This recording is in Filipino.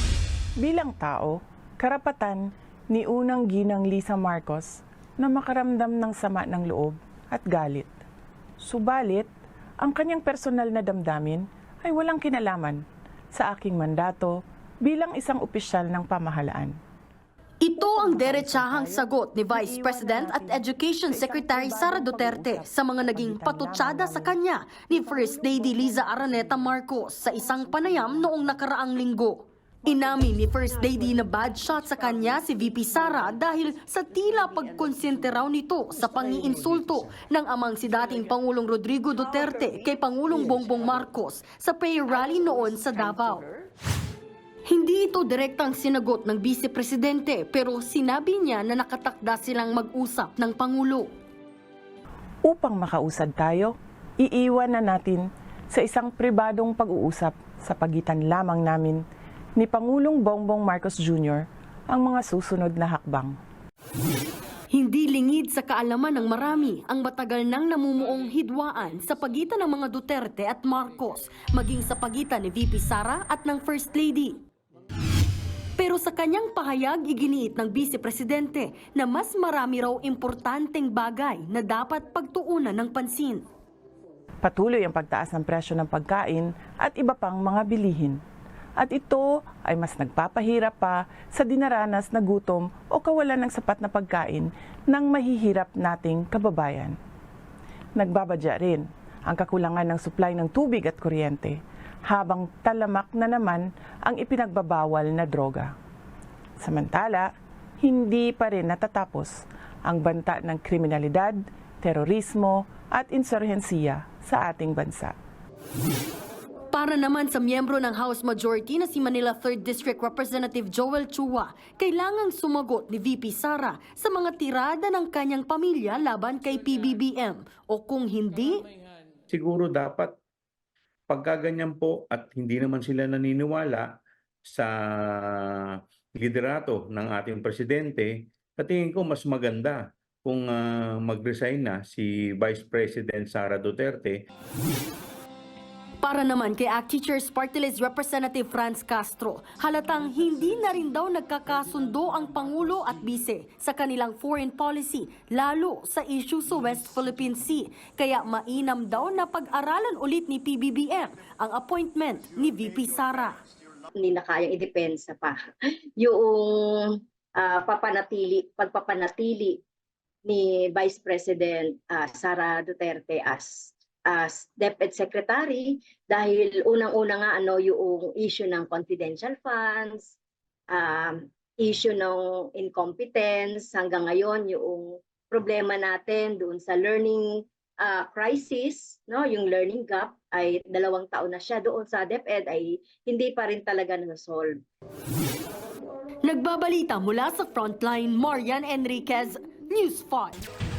Bilang tao, karapatan ni unang ginang Lisa Marcos na makaramdam ng sama ng loob at galit. Subalit, ang kanyang personal na damdamin ay walang kinalaman sa aking mandato bilang isang opisyal ng pamahalaan. Ito ang derechahang sagot ni Vice President at Education Secretary Sara Duterte sa mga naging patutsada sa kanya ni First Lady Liza Araneta Marcos sa isang panayam noong nakaraang linggo. Inamin ni First Lady na bad shot sa kanya si VP Sara dahil sa tila pagkonsente raw nito sa pangiinsulto ng amang si dating Pangulong Rodrigo Duterte kay Pangulong Bongbong Marcos sa prayer rally noon sa Davao. Hindi ito direktang sinagot ng Vice Presidente pero sinabi niya na nakatakda silang mag-usap ng Pangulo. Upang makausad tayo, iiwan na natin sa isang pribadong pag-uusap sa pagitan lamang namin ni Pangulong Bongbong Marcos Jr. ang mga susunod na hakbang. Hindi lingid sa kaalaman ng marami ang matagal nang namumuong hidwaan sa pagitan ng mga Duterte at Marcos, maging sa pagitan ni VP Sara at ng First Lady. Pero sa kanyang pahayag, iginiit ng Vice Presidente na mas marami raw importanteng bagay na dapat pagtuunan ng pansin. Patuloy ang pagtaas ng presyo ng pagkain at iba pang mga bilihin. At ito ay mas nagpapahirap pa sa dinaranas na gutom o kawalan ng sapat na pagkain ng mahihirap nating kababayan. Nagbabadya rin ang kakulangan ng supply ng tubig at kuryente habang talamak na naman ang ipinagbabawal na droga. Samantala, hindi pa rin natatapos ang banta ng kriminalidad, terorismo at insurhensiya sa ating bansa. Para naman sa miyembro ng House Majority na si Manila 3rd District Representative Joel Chua, kailangang sumagot ni VP Sara sa mga tirada ng kanyang pamilya laban kay PBBM o kung hindi, siguro dapat pagkaganyan po at hindi naman sila naniniwala sa liderato ng ating presidente, sa tingin ko mas maganda kung ah, mag-resign na si Vice President Sara Duterte Para naman kay ACT Teachers Party List Representative Franz Castro, halatang hindi na rin daw nagkakasundo ang Pangulo at Bise sa kanilang foreign policy, lalo sa issue sa West Philippine Sea. Kaya mainam daw na pag-aralan ulit ni PBBM ang appointment ni VP Sara. hindi na kayang idepensa pa yung ah, papanatili pagpapanatili ni Vice President ah, Sara Duterte as as DepEd Secretary dahil unang-una nga ano yung issue ng confidential funds um, issue ng incompetence hanggang ngayon yung problema natin doon sa learning ah, crisis no yung learning gap ay dalawang taon na siya doon sa DepEd ay hindi pa rin talaga na-solve. Nagbabalita mula sa Frontline, Marian Enriquez, News 5.